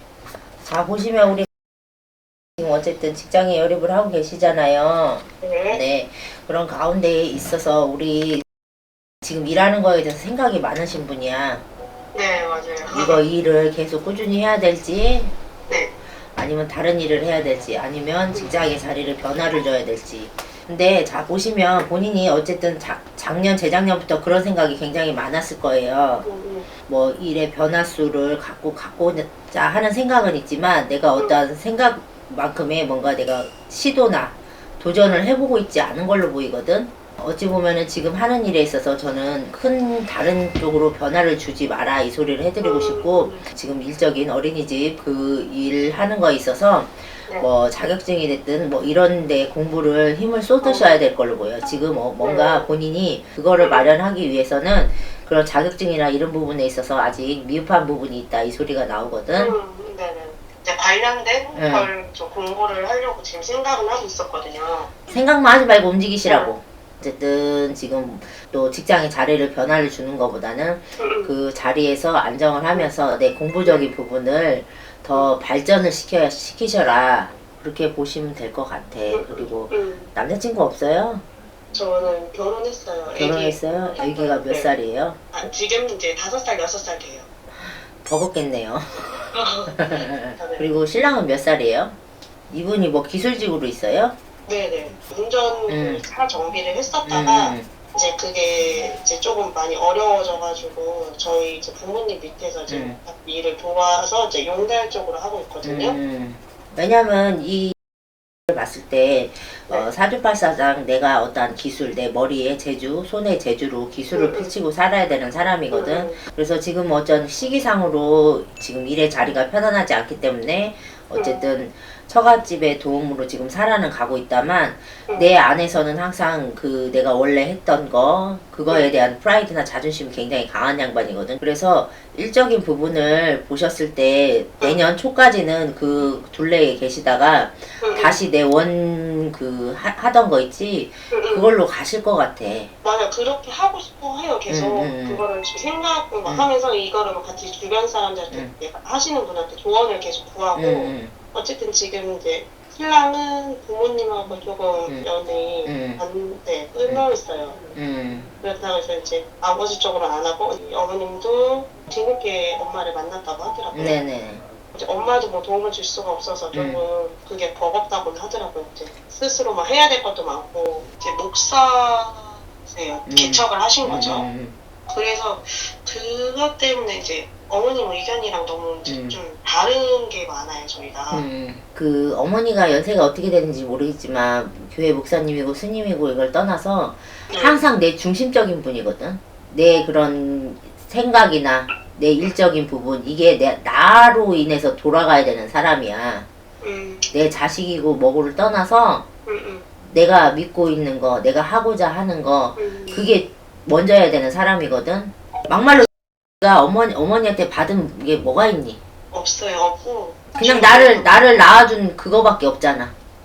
자, 보시면 우리 지금 어쨌든 직장에 열입을 하고 계시잖아요. 네. 네. 그런 가운데에 있어서 우리 지금 일하는 거에 대해서 생각이 많으신 분이야. 네, 맞아요. 이거 일을 계속 꾸준히 해야 될지, 네. 아니면 다른 일을 해야 될지, 아니면 직장의 자리를 변화를 줘야 될지. 근데 자 보시면 본인이 어쨌든 자, 작년 재작년부터 그런 생각이 굉장히 많았을 거예요. 음, 뭐 일의 변화수를 갖고 갖고자 하는 생각은 있지만 내가 어떤 생각만큼의 뭔가 내가 시도나 도전을 해보고 있지 않은 걸로 보이거든. 어찌 보면은 지금 하는 일에 있어서 저는 큰 다른 쪽으로 변화를 주지 마라 이 소리를 해드리고 싶고 지금 일적인 어린이집 그 일 하는 거에 있어서 뭐 자격증이 됐든 뭐 이런 데 공부를 힘을 쏟으셔야 될 걸로 보여요. 지금 어, 뭔가 본인이 그거를 마련하기 위해서는 그런 자격증이나 이런 부분에 있어서 아직 미흡한 부분이 있다 이 소리가 나오거든. 음, 네네. 이제 관련된 네. 걸 좀 공부를 하려고 지금 생각은 하고 있었거든요. 생각만 하지 말고 움직이시라고. 어쨌든 지금 또 직장의 자리를 변화를 주는 것보다는 음, 그 자리에서 안정을 하면서 내 공부적인 부분을 더 발전을 시켜 시키셔라. 그렇게 보시면 될 것 같아. 그리고 음, 남자친구 없어요? 저는 결혼했어요. 애기- 결혼했어요? 아기가 몇 네. 살이에요? 아, 지금 이제 다섯 살, 여섯 살 돼요. 버겁겠네요. 네. 그리고 신랑은 몇 살이에요? 이분이 뭐 기술직으로 있어요? 네네. 운전 음. 차 정비를 했었다가 음, 이제 그게 이제 조금 많이 어려워져가지고 저희 이제 부모님 밑에서 이제 음. 일을 도와서 이제 용달 쪽으로 하고 있거든요. 음. 왜냐면 이 봤을 때 어, 사주팔사장 내가 어떠한 기술 내 머리에 재주 손에 재주로 기술을 음. 펼치고 살아야 되는 사람이거든 음. 그래서 지금 어쩐 시기상으로 지금 일의 자리가 편안하지 않기 때문에 어쨌든 처갓집의 도움으로 지금 살아는 가고 있다만 음. 내 안에서는 항상 그 내가 원래 했던 거 그거에 대한 프라이드나 자존심이 굉장히 강한 양반이거든. 그래서 일적인 부분을 보셨을 때 내년 초까지는 그 둘레에 계시다가 음. 다시 내 원 그 하던 거 있지. 그걸로 가실 것 같아. 맞아 그렇게 하고 싶어 해요 계속 음, 음, 음. 그거를 좀 생각을 막 음. 하면서 이거를 막 같이 주변 사람들한테 음. 하시는 분한테 조언을 계속 구하고 음, 어쨌든 지금 이제 신랑은 부모님하고 조금 음. 연이 음. 안돼 끊어 있어요 음, 그렇다고 해서 이제 아버지 쪽으로 안 하고 어머님도 뒤늦게 엄마를 만났다고 하더라고요 네네. 이제 엄마도 뭐 도움을 줄 수가 없어서 조금 음. 그게 버겁다고는 하더라고요. 이제 스스로 막 해야 될 것도 많고 이제 목사세요. 음. 개척을 하신 거죠. 음, 그래서 그것 때문에 이제 어머님 의견이랑 너무 이제 음. 좀 다른 게 많아요 저희가. 음, 그 어머니가 연세가 어떻게 되는지 모르겠지만 교회 목사님이고 스님이고 이걸 떠나서 네. 항상 내 중심적인 분이거든. 내 그런 생각이나 내 일적인 부분 이게 내 나로 인해서 돌아가야 되는 사람이야. 음, 내 자식이고 뭐고를 떠나서 음, 음, 내가 믿고 있는 거, 내가 하고자 하는 거 음. 그게 먼저야 되는 사람이거든. 막말로 가 어머니 어머니한테 받은 게 뭐가 있니? 없어요 없고. 그냥 지금- 나를 나를 낳아준 그거밖에 없잖아.